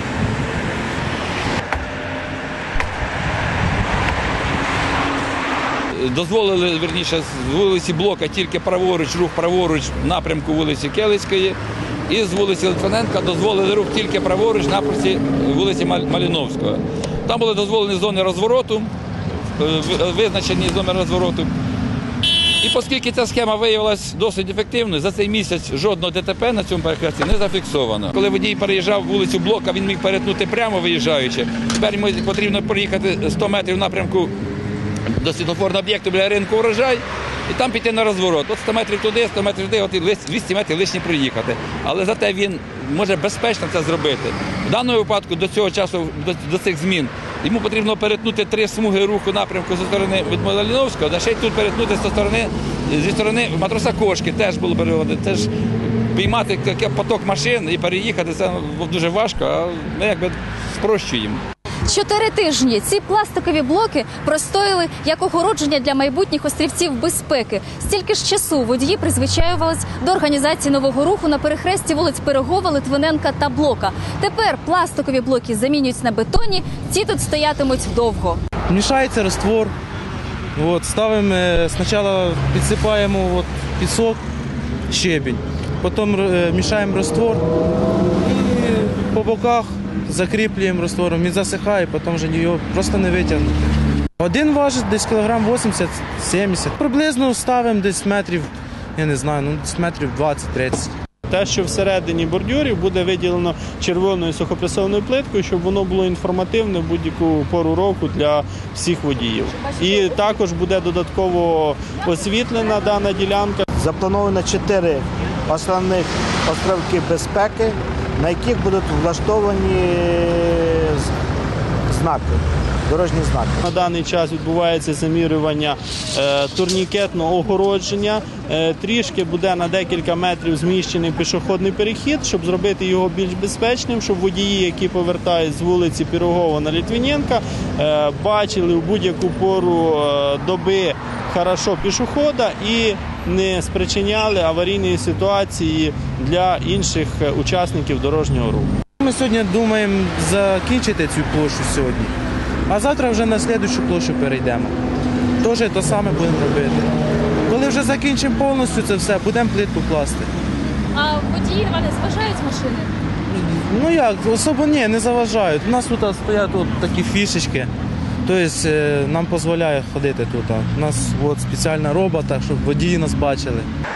дозволили верніше з вулиці Блока тільки праворуч, рух праворуч напрямку вулиці Келицької. І з вулиці Литвиненка дозволили рух тільки праворуч на вулиці Маліновського. Там були дозволені зони розвороту, е, визначені зони розвороту. І оскільки ця схема виявилася досить ефективною, за цей місяць жодного ДТП на цьому перехресті не зафіксовано. Коли водій переїжджав вулицю Блока, він міг перетнути прямо виїжджаючи. Тепер йому потрібно проїхати 100 метрів в напрямку до світлофорного об'єкту біля ринку урожай і там піти на розворот. От 100 метрів туди, 100 метрів туди, от 200 метрів лишні проїхати. Але зате він може безпечно це зробити. В даному випадку до цього часу, до, до цих змін, йому потрібно перетнути три смуги руху напрямку зі сторони від Малиновського, а ще й тут перетнути зі сторони, зі сторони матроса Кошки теж було переводити. Теж піймати поток машин і переїхати це дуже важко, а ми якби спрощуємо. Чотири тижні ці пластикові блоки простояли як огородження для майбутніх острівців безпеки. Стільки ж часу водії призвичаювались до організації нового руху на перехресті вулиць Пирогова, Литвиненка та Блока. Тепер пластикові блоки замінюють на бетонні. Ці тут стоятимуть довго. Мішається раствор. От, ставимо, е, спочатку підсипаємо от, пісок, щебінь, потім е, мішаємо раствор і по боках закріплюємо раствором, він засихає, потім вже його просто не витягнути. Один важить десь кілограм 80-70. Приблизно ставимо десь метрів, я не знаю, ну десь метрів 20-30. Те, що всередині бордюрів буде виділено червоною сухопресованою плиткою, щоб воно було інформативне в будь-яку пору року для всіх водіїв. І також буде додатково освітлена дана ділянка. Заплановано чотири основних островки безпеки, на яких будуть влаштовані знаки, дорожні знаки. На даний час відбувається замірювання е, турнікетного огородження. Е, трішки буде на декілька метрів зміщений пішохідний перехід, щоб зробити його більш безпечним, щоб водії, які повертають з вулиці Пірогова на Літвіненка, е, бачили в будь-яку пору е, доби хорошо пішохода і не спричиняли аварійної ситуації для інших е, учасників дорожнього руху. Ми сьогодні думаємо закінчити цю площу сьогодні, а завтра вже на слідчу площу перейдемо. Теж те саме будемо робити. Коли вже закінчимо повністю це все, будемо плитку класти. А водії на не зважають машини. Ну як, особо ні, не заважають. У нас тут стоять от такі фішечки. Тобто нам дозволяє ходити тут. У нас от спеціальна робота, щоб водії нас бачили.